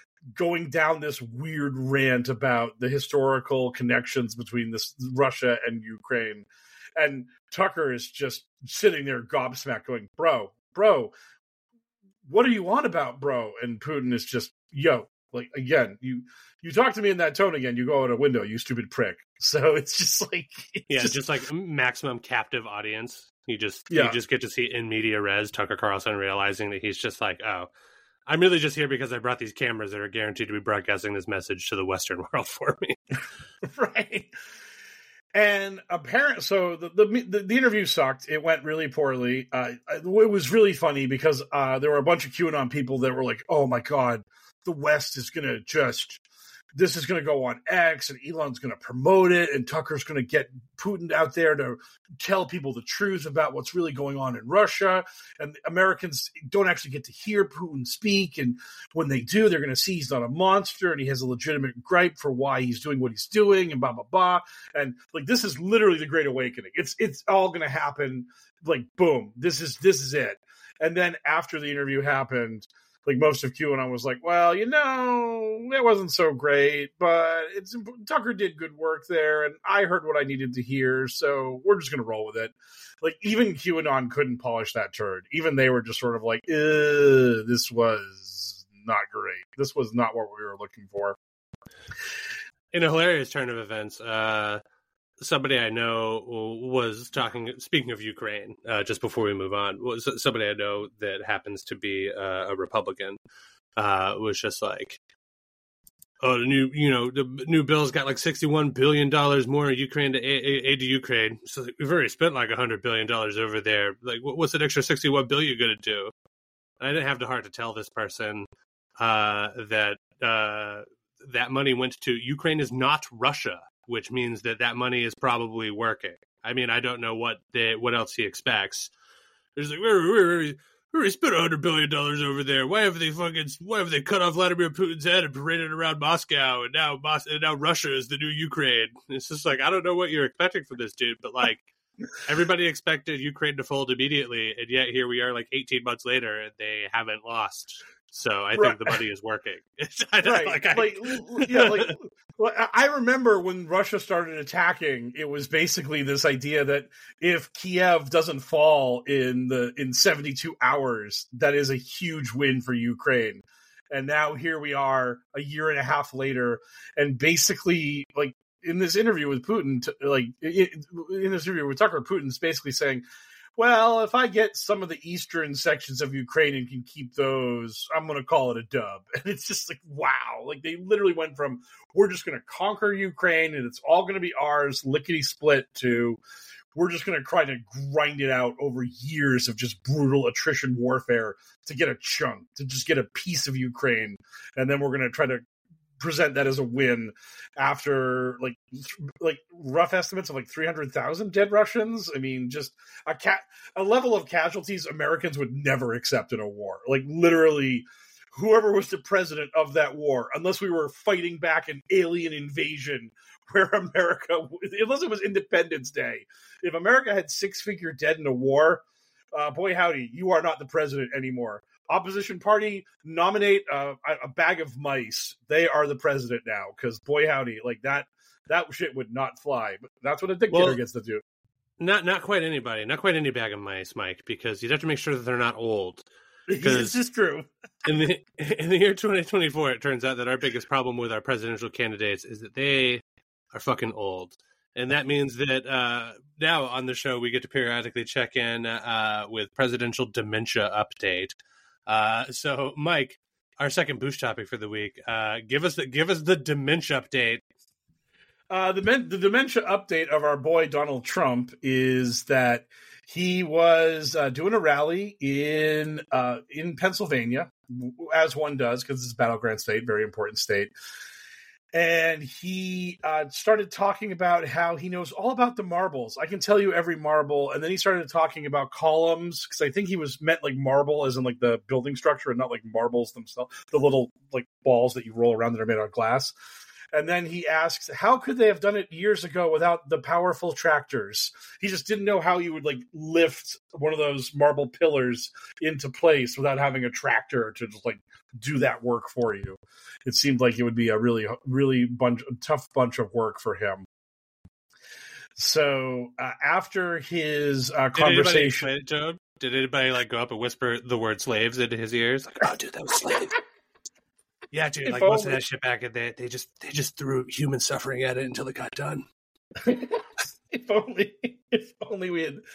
going down this weird rant about the historical connections between this Russia and Ukraine. And Tucker is just sitting there gobsmacked, going, "Bro, bro, what are you on about, bro? And Putin is just, yo, like again, you you talk to me in that tone again, you go out a window, you stupid prick. So it's just like it's Yeah, just, just, like maximum captive audience. You just yeah. you just get to see in media res Tucker Carlson realizing that he's just like, oh, I'm really just here because I brought these cameras that are guaranteed to be broadcasting this message to the Western world for me. right. And apparent, so the, the, the interview sucked. It went really poorly. Uh, it was really funny because uh, there were a bunch of QAnon people that were like, "Oh my god, the West is gonna just this is going to go on X and Elon's going to promote it and Tucker's going to get Putin out there to tell people the truth about what's really going on in Russia. And Americans don't actually get to hear Putin speak. And when they do, they're going to see he's not a monster and he has a legitimate gripe for why he's doing what he's doing and blah, blah, blah. And like, this is literally the great awakening. It's, it's all going to happen. Like, boom, this is, this is it. And then after the interview happened, like most of QAnon was like, well, you know, it wasn't so great, but it's Tucker did good work there, and I heard what I needed to hear, so we're just gonna roll with it. Like even QAnon couldn't polish that turd. Even they were just sort of like, this was not great. This was not what we were looking for. In a hilarious turn of events, uh, somebody I know was talking. Speaking of Ukraine, uh, just before we move on, was somebody I know that happens to be uh, a Republican. Uh, was just like, oh, the new, you know, the new bill's got like sixty-one billion dollars more in Ukraine to aid to Ukraine. So we've already spent like hundred billion dollars over there. Like, what's an extra sixty-one billion going to do? I didn't have the heart to tell this person uh, that uh, that money went to Ukraine is not Russia which means that that money is probably working. I mean, I don't know what they, what else he expects. There's like, we we we spent a hundred billion dollars over there. Why have they fucking? Why have they cut off Vladimir Putin's head and paraded around Moscow? And now, Mos- and now Russia is the new Ukraine. It's just like I don't know what you're expecting from this dude, but like everybody expected Ukraine to fold immediately, and yet here we are, like 18 months later, and they haven't lost. So I think the money is working. Right. like, Like, I- yeah, like well, I remember when Russia started attacking, it was basically this idea that if Kiev doesn't fall in the in 72 hours, that is a huge win for Ukraine. And now here we are a year and a half later and basically like in this interview with Putin t- like in this interview with Tucker Putin's basically saying well, if I get some of the eastern sections of Ukraine and can keep those, I'm going to call it a dub. And it's just like, wow. Like they literally went from, we're just going to conquer Ukraine and it's all going to be ours, lickety split, to we're just going to try to grind it out over years of just brutal attrition warfare to get a chunk, to just get a piece of Ukraine. And then we're going to try to present that as a win after like th- like rough estimates of like 300,000 dead Russians. I mean, just a cat a level of casualties Americans would never accept in a war. Like literally whoever was the president of that war, unless we were fighting back an alien invasion where America, unless it was Independence Day, if America had six figure dead in a war, uh, boy howdy, you are not the president anymore. Opposition party nominate uh, a, a bag of mice. They are the president now because boy howdy, like that that shit would not fly. But that's what a dictator Well, gets to do. Not not quite anybody, not quite any bag of mice, Mike, because you'd have to make sure that they're not old. Because this is true. In the in the year 2024, it turns out that our biggest problem with our presidential candidates is that they are fucking old, and that means that uh, now on the show we get to periodically check in uh, with presidential dementia update. Uh, so, Mike, our second boost topic for the week, uh, give us the give us the dementia update. Uh, the, men- the dementia update of our boy Donald Trump is that he was uh, doing a rally in uh, in Pennsylvania, as one does because it's a battleground state, very important state. And he uh, started talking about how he knows all about the marbles. I can tell you every marble. And then he started talking about columns because I think he was meant like marble, as in like the building structure, and not like marbles themselves, the little like balls that you roll around that are made out of glass. And then he asks, how could they have done it years ago without the powerful tractors? He just didn't know how you would like lift one of those marble pillars into place without having a tractor to just like do that work for you. It seemed like it would be a really, really bunch, tough bunch of work for him. So uh, after his uh, Did anybody conversation, it? Did anybody like go up and whisper the word slaves into his ears? Like, oh, dude, that was slaves. yeah, dude. If Like most of that shit back in there, they just they just threw human suffering at it until it got done. if only, if only we had.